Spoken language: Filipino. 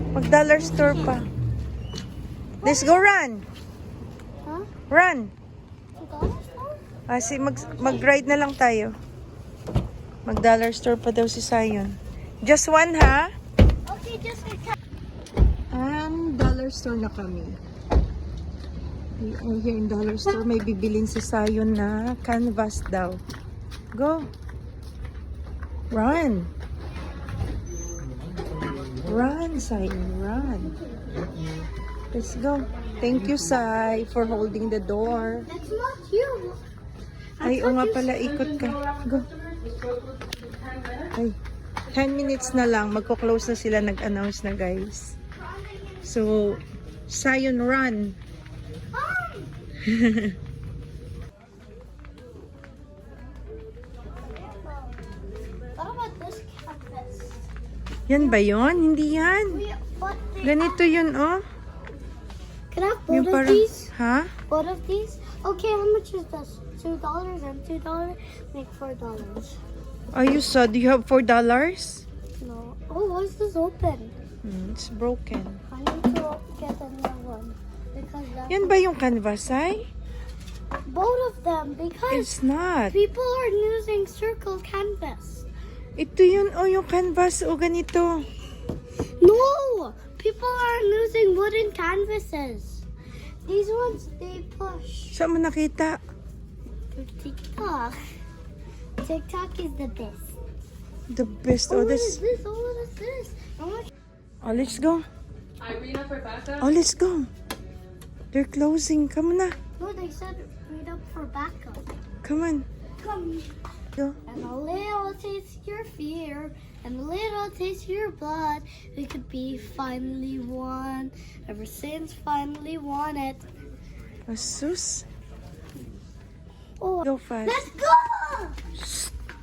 Mag dollar store pa. Let's go run! Huh? Run! Store? Kasi mag, mag-ride na lang tayo. Mag dollar store pa daw si Zion. Just one ha? Okay, just cat. And dollar store na kami. We are here in dollar store. May bibilin si Zion na canvas daw. Go! Run! Run, Zion, run! Let's go. Thank you, Sai, for holding the door. That's not you. Ay, o nga pala, ikot ka. Go. Ay, 10 minutes na lang. Magko-close na sila. Nag-announce na, guys. So, Zion run. Yan ba yon? Hindi yan. Ganito yun, oh. Can I have Yung both of parang, these? ha? Both of these? Okay, how much is this? Two dollars and two dollars make four dollars. Are you sad? Do you have $4? dollars? No. Oh, why is this open? Hmm, it's broken. I need to get another one because Yan ba yung canvas, ay? both of them because It's not. people are using circle canvas. Ito yun, oh, yung canvas, oh, ganito. No, people are using wooden canvases. These ones they push. Saan mo nakita? TikTok. TikTok is the best. The best, Oh, oh, what is this. this? Oh, what is this? How? Oh, let's go. Irina for backup? Oh, let's go. They're closing. Come on na. No, they said read up for backup. Come on. Come. Go. And a little taste your fear, and a little taste of your blood. We could be finally one. Ever since finally won it. Asus. Oh, Go fast. let's go!